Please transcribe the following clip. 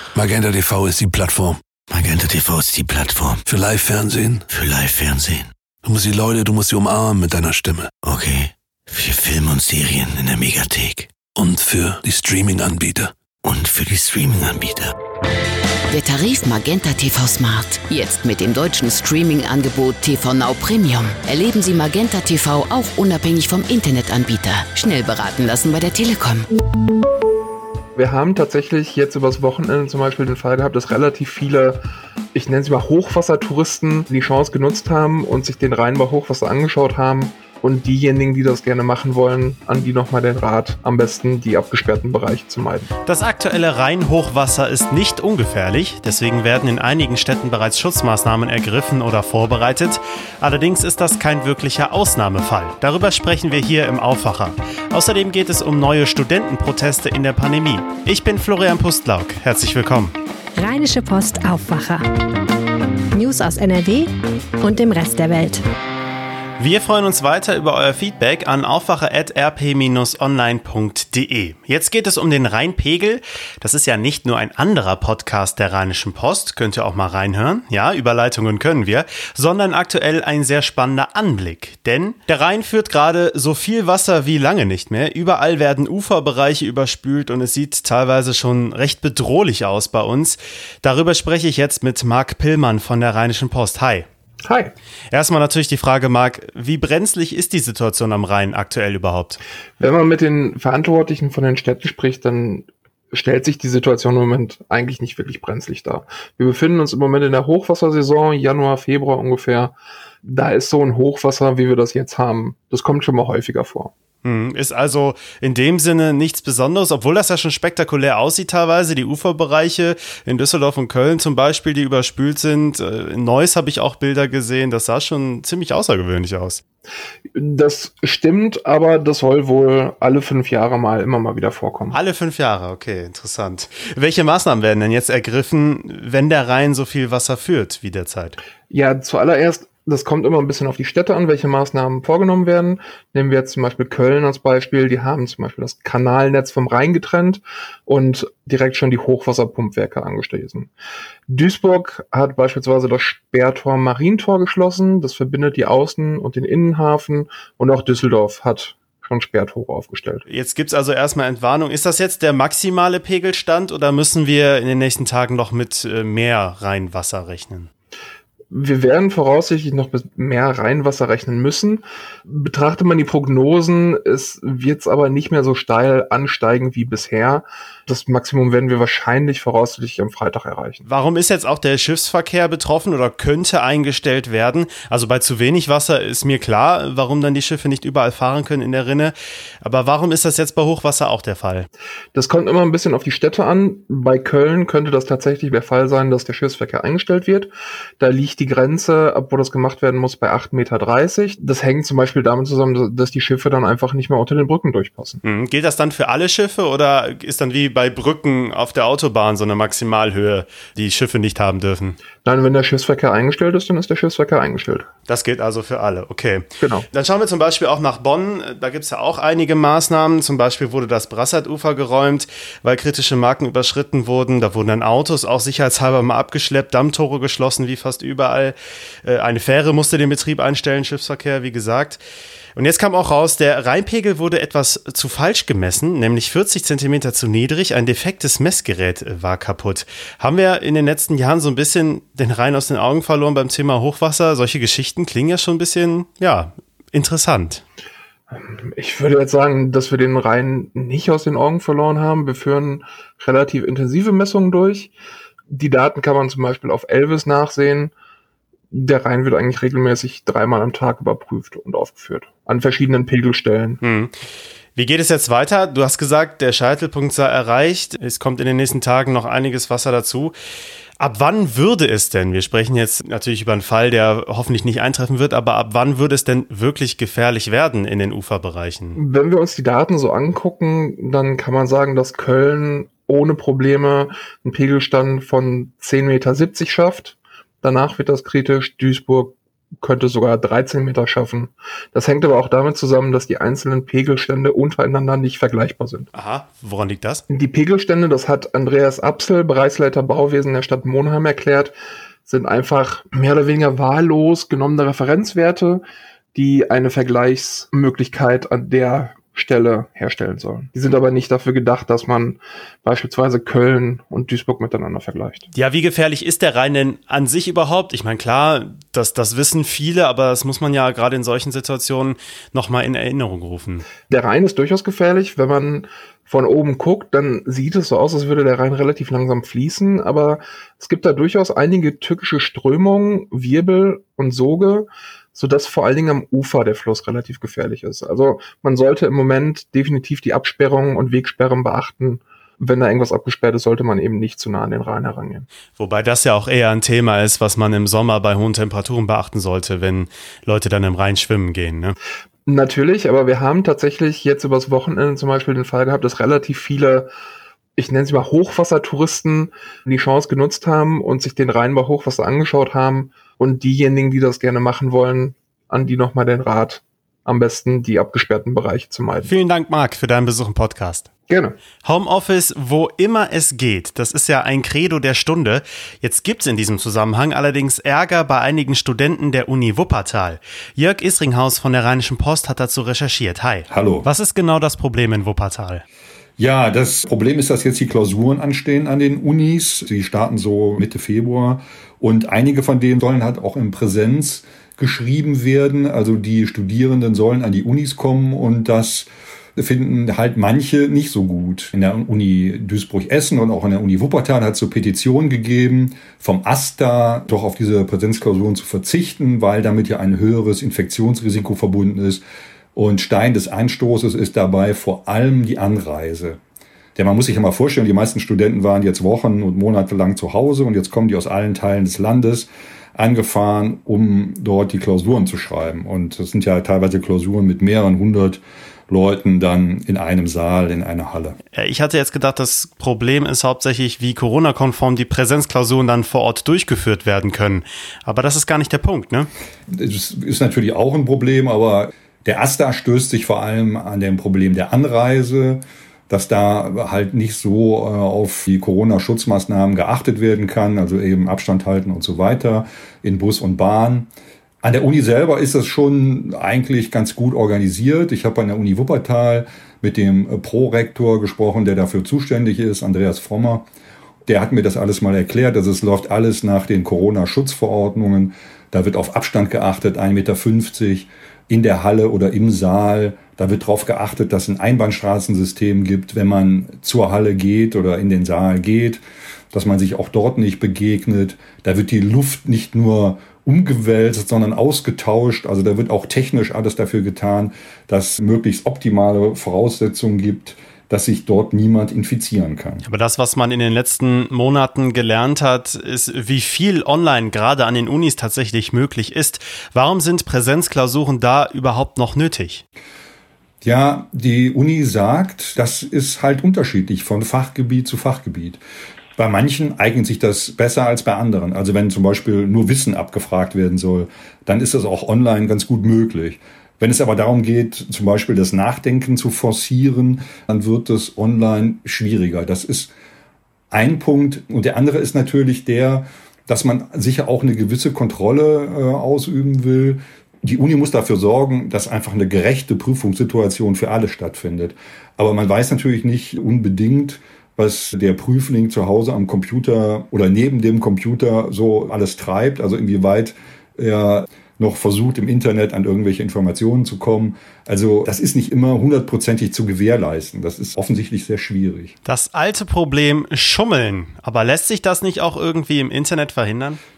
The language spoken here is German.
Magenta TV ist die Plattform. Magenta TV ist die Plattform. Für Live-Fernsehen. Für Live-Fernsehen. Du musst die Leute, du musst sie umarmen mit deiner Stimme. Okay. Für Filme und Serien in der Megathek. Und für die Streaming-Anbieter. Und für die Streaming-Anbieter. Der Tarif Magenta TV Smart. Jetzt mit dem deutschen Streaming-Angebot TV Now Premium. Erleben Sie Magenta TV auch unabhängig vom Internetanbieter. Schnell beraten lassen bei der Telekom. Wir haben tatsächlich jetzt übers Wochenende zum Beispiel den Fall gehabt, dass relativ viele, ich nenne sie mal Hochwassertouristen, die Chance genutzt haben und sich den Rhein bei Hochwasser angeschaut haben. Und diejenigen, die das gerne machen wollen, an die nochmal den Rat, am besten die abgesperrten Bereiche zu meiden. Das aktuelle Rheinhochwasser ist nicht ungefährlich, deswegen werden in einigen Städten bereits Schutzmaßnahmen ergriffen oder vorbereitet. Allerdings ist das kein wirklicher Ausnahmefall. Darüber sprechen wir hier im Aufwacher. Außerdem geht es um neue Studentenproteste in der Pandemie. Ich bin Florian Pustlauk. Herzlich willkommen. Rheinische Post Aufwacher. News aus NRW und dem Rest der Welt. Wir freuen uns weiter über euer Feedback an aufwacher.rp-online.de. Jetzt geht es um den Rheinpegel. Das ist ja nicht nur ein anderer Podcast der Rheinischen Post, könnt ihr auch mal reinhören. Ja, Überleitungen können wir, sondern aktuell ein sehr spannender Anblick. Denn der Rhein führt gerade so viel Wasser wie lange nicht mehr. Überall werden Uferbereiche überspült und es sieht teilweise schon recht bedrohlich aus bei uns. Darüber spreche ich jetzt mit Marc Pillmann von der Rheinischen Post. Hi. Hi. Erstmal natürlich die Frage, Marc, wie brenzlig ist die Situation am Rhein aktuell überhaupt? Wenn man mit den Verantwortlichen von den Städten spricht, dann stellt sich die Situation im Moment eigentlich nicht wirklich brenzlig dar. Wir befinden uns im Moment in der Hochwassersaison, Januar, Februar ungefähr. Da ist so ein Hochwasser, wie wir das jetzt haben. Das kommt schon mal häufiger vor. Hm, ist also in dem Sinne nichts Besonderes, obwohl das ja schon spektakulär aussieht teilweise. Die Uferbereiche in Düsseldorf und Köln zum Beispiel, die überspült sind. Äh, in Neuss habe ich auch Bilder gesehen. Das sah schon ziemlich außergewöhnlich aus. Das stimmt, aber das soll wohl alle fünf Jahre mal immer mal wieder vorkommen. Alle fünf Jahre, okay, interessant. Welche Maßnahmen werden denn jetzt ergriffen, wenn der Rhein so viel Wasser führt wie derzeit? Ja, zuallererst das kommt immer ein bisschen auf die Städte an, welche Maßnahmen vorgenommen werden. Nehmen wir jetzt zum Beispiel Köln als Beispiel. Die haben zum Beispiel das Kanalnetz vom Rhein getrennt und direkt schon die Hochwasserpumpwerke angeschlossen. Duisburg hat beispielsweise das Sperrtor Marientor geschlossen. Das verbindet die Außen- und den Innenhafen. Und auch Düsseldorf hat schon Sperrtore aufgestellt. Jetzt gibt's also erstmal Entwarnung. Ist das jetzt der maximale Pegelstand oder müssen wir in den nächsten Tagen noch mit äh, mehr Rheinwasser rechnen? Wir werden voraussichtlich noch mehr Rheinwasser rechnen müssen. Betrachtet man die Prognosen, es wird es aber nicht mehr so steil ansteigen wie bisher. Das Maximum werden wir wahrscheinlich voraussichtlich am Freitag erreichen. Warum ist jetzt auch der Schiffsverkehr betroffen oder könnte eingestellt werden? Also bei zu wenig Wasser ist mir klar, warum dann die Schiffe nicht überall fahren können in der Rinne. Aber warum ist das jetzt bei Hochwasser auch der Fall? Das kommt immer ein bisschen auf die Städte an. Bei Köln könnte das tatsächlich der Fall sein, dass der Schiffsverkehr eingestellt wird. Da liegt die Grenze, ab wo das gemacht werden muss, bei 8,30 Meter. Das hängt zum Beispiel damit zusammen, dass die Schiffe dann einfach nicht mehr unter den Brücken durchpassen. Mhm. Gilt das dann für alle Schiffe oder ist dann wie bei Brücken auf der Autobahn so eine Maximalhöhe, die Schiffe nicht haben dürfen? Nein, wenn der Schiffsverkehr eingestellt ist, dann ist der Schiffsverkehr eingestellt. Das gilt also für alle, okay. Genau. Dann schauen wir zum Beispiel auch nach Bonn. Da gibt es ja auch einige Maßnahmen. Zum Beispiel wurde das Brassarufer geräumt, weil kritische Marken überschritten wurden. Da wurden dann Autos auch sicherheitshalber mal abgeschleppt, Dammtore geschlossen, wie fast überall. Äh, eine Fähre musste den Betrieb einstellen, Schiffsverkehr, wie gesagt. Und jetzt kam auch raus, der Rheinpegel wurde etwas zu falsch gemessen, nämlich 40 Zentimeter zu niedrig. Ein defektes Messgerät äh, war kaputt. Haben wir in den letzten Jahren so ein bisschen den Rhein aus den Augen verloren beim Thema Hochwasser? Solche Geschichten klingen ja schon ein bisschen, ja, interessant. Ich würde jetzt sagen, dass wir den Rhein nicht aus den Augen verloren haben. Wir führen relativ intensive Messungen durch. Die Daten kann man zum Beispiel auf Elvis nachsehen der Rhein wird eigentlich regelmäßig dreimal am Tag überprüft und aufgeführt. An verschiedenen Pegelstellen. Hm. Wie geht es jetzt weiter? Du hast gesagt, der Scheitelpunkt sei erreicht. Es kommt in den nächsten Tagen noch einiges Wasser dazu. Ab wann würde es denn, wir sprechen jetzt natürlich über einen Fall, der hoffentlich nicht eintreffen wird, aber ab wann würde es denn wirklich gefährlich werden in den Uferbereichen? Wenn wir uns die Daten so angucken, dann kann man sagen, dass Köln ohne Probleme einen Pegelstand von 10,70 Meter schafft. Danach wird das kritisch. Duisburg könnte sogar 13 Meter schaffen. Das hängt aber auch damit zusammen, dass die einzelnen Pegelstände untereinander nicht vergleichbar sind. Aha, woran liegt das? Die Pegelstände, das hat Andreas Apsel, Bereichsleiter Bauwesen der Stadt Monheim erklärt, sind einfach mehr oder weniger wahllos genommene Referenzwerte, die eine Vergleichsmöglichkeit an der Stelle herstellen sollen. Die sind aber nicht dafür gedacht, dass man beispielsweise Köln und Duisburg miteinander vergleicht. Ja, wie gefährlich ist der Rhein denn an sich überhaupt? Ich meine, klar, das, das wissen viele, aber das muss man ja gerade in solchen Situationen nochmal in Erinnerung rufen. Der Rhein ist durchaus gefährlich. Wenn man von oben guckt, dann sieht es so aus, als würde der Rhein relativ langsam fließen, aber es gibt da durchaus einige tückische Strömungen, Wirbel und Soge, so dass vor allen Dingen am Ufer der Fluss relativ gefährlich ist. Also man sollte im Moment definitiv die Absperrungen und Wegsperren beachten. Wenn da irgendwas abgesperrt ist, sollte man eben nicht zu nah an den Rhein herangehen. Wobei das ja auch eher ein Thema ist, was man im Sommer bei hohen Temperaturen beachten sollte, wenn Leute dann im Rhein schwimmen gehen. Ne? Natürlich, aber wir haben tatsächlich jetzt übers Wochenende zum Beispiel den Fall gehabt, dass relativ viele ich nenne sie mal Hochwassertouristen, die Chance genutzt haben und sich den Rhein bei Hochwasser angeschaut haben und diejenigen, die das gerne machen wollen, an die nochmal den Rat, am besten die abgesperrten Bereiche zu meiden. Vielen Dank, Marc, für deinen Besuch im Podcast. Gerne. Homeoffice, wo immer es geht. Das ist ja ein Credo der Stunde. Jetzt gibt's in diesem Zusammenhang allerdings Ärger bei einigen Studenten der Uni Wuppertal. Jörg Isringhaus von der Rheinischen Post hat dazu recherchiert. Hi. Hallo. Was ist genau das Problem in Wuppertal? Ja, das Problem ist, dass jetzt die Klausuren anstehen an den Unis. Sie starten so Mitte Februar und einige von denen sollen halt auch in Präsenz geschrieben werden. Also die Studierenden sollen an die Unis kommen und das finden halt manche nicht so gut. In der Uni Duisburg-Essen und auch in der Uni Wuppertal hat es so Petitionen gegeben, vom AStA doch auf diese Präsenzklausuren zu verzichten, weil damit ja ein höheres Infektionsrisiko verbunden ist. Und Stein des Anstoßes ist dabei vor allem die Anreise. Denn man muss sich ja mal vorstellen, die meisten Studenten waren jetzt Wochen und Monate lang zu Hause und jetzt kommen die aus allen Teilen des Landes angefahren, um dort die Klausuren zu schreiben. Und das sind ja teilweise Klausuren mit mehreren hundert Leuten dann in einem Saal, in einer Halle. Ich hatte jetzt gedacht, das Problem ist hauptsächlich, wie Corona-konform die Präsenzklausuren dann vor Ort durchgeführt werden können. Aber das ist gar nicht der Punkt, ne? Das ist natürlich auch ein Problem, aber der AStA stößt sich vor allem an dem Problem der Anreise, dass da halt nicht so äh, auf die Corona-Schutzmaßnahmen geachtet werden kann, also eben Abstand halten und so weiter in Bus und Bahn. An der Uni selber ist das schon eigentlich ganz gut organisiert. Ich habe an der Uni Wuppertal mit dem Prorektor gesprochen, der dafür zuständig ist, Andreas Frommer. Der hat mir das alles mal erklärt. Also es läuft alles nach den Corona-Schutzverordnungen. Da wird auf Abstand geachtet, 1,50 Meter in der Halle oder im Saal. Da wird darauf geachtet, dass es ein Einbahnstraßensystem gibt, wenn man zur Halle geht oder in den Saal geht, dass man sich auch dort nicht begegnet. Da wird die Luft nicht nur umgewälzt, sondern ausgetauscht. Also da wird auch technisch alles dafür getan, dass möglichst optimale Voraussetzungen gibt, dass sich dort niemand infizieren kann. Aber das, was man in den letzten Monaten gelernt hat, ist, wie viel online gerade an den Unis tatsächlich möglich ist. Warum sind Präsenzklausuren da überhaupt noch nötig? Ja, die Uni sagt, das ist halt unterschiedlich von Fachgebiet zu Fachgebiet. Bei manchen eignet sich das besser als bei anderen. Also wenn zum Beispiel nur Wissen abgefragt werden soll, dann ist das auch online ganz gut möglich. Wenn es aber darum geht, zum Beispiel das Nachdenken zu forcieren, dann wird es online schwieriger. Das ist ein Punkt. Und der andere ist natürlich der, dass man sicher auch eine gewisse Kontrolle äh, ausüben will. Die Uni muss dafür sorgen, dass einfach eine gerechte Prüfungssituation für alle stattfindet. Aber man weiß natürlich nicht unbedingt, was der Prüfling zu Hause am Computer oder neben dem Computer so alles treibt. Also inwieweit er noch versucht, im Internet an irgendwelche Informationen zu kommen. Also das ist nicht immer hundertprozentig zu gewährleisten. Das ist offensichtlich sehr schwierig. Das alte Problem Schummeln. Aber lässt sich das nicht auch irgendwie im Internet verhindern?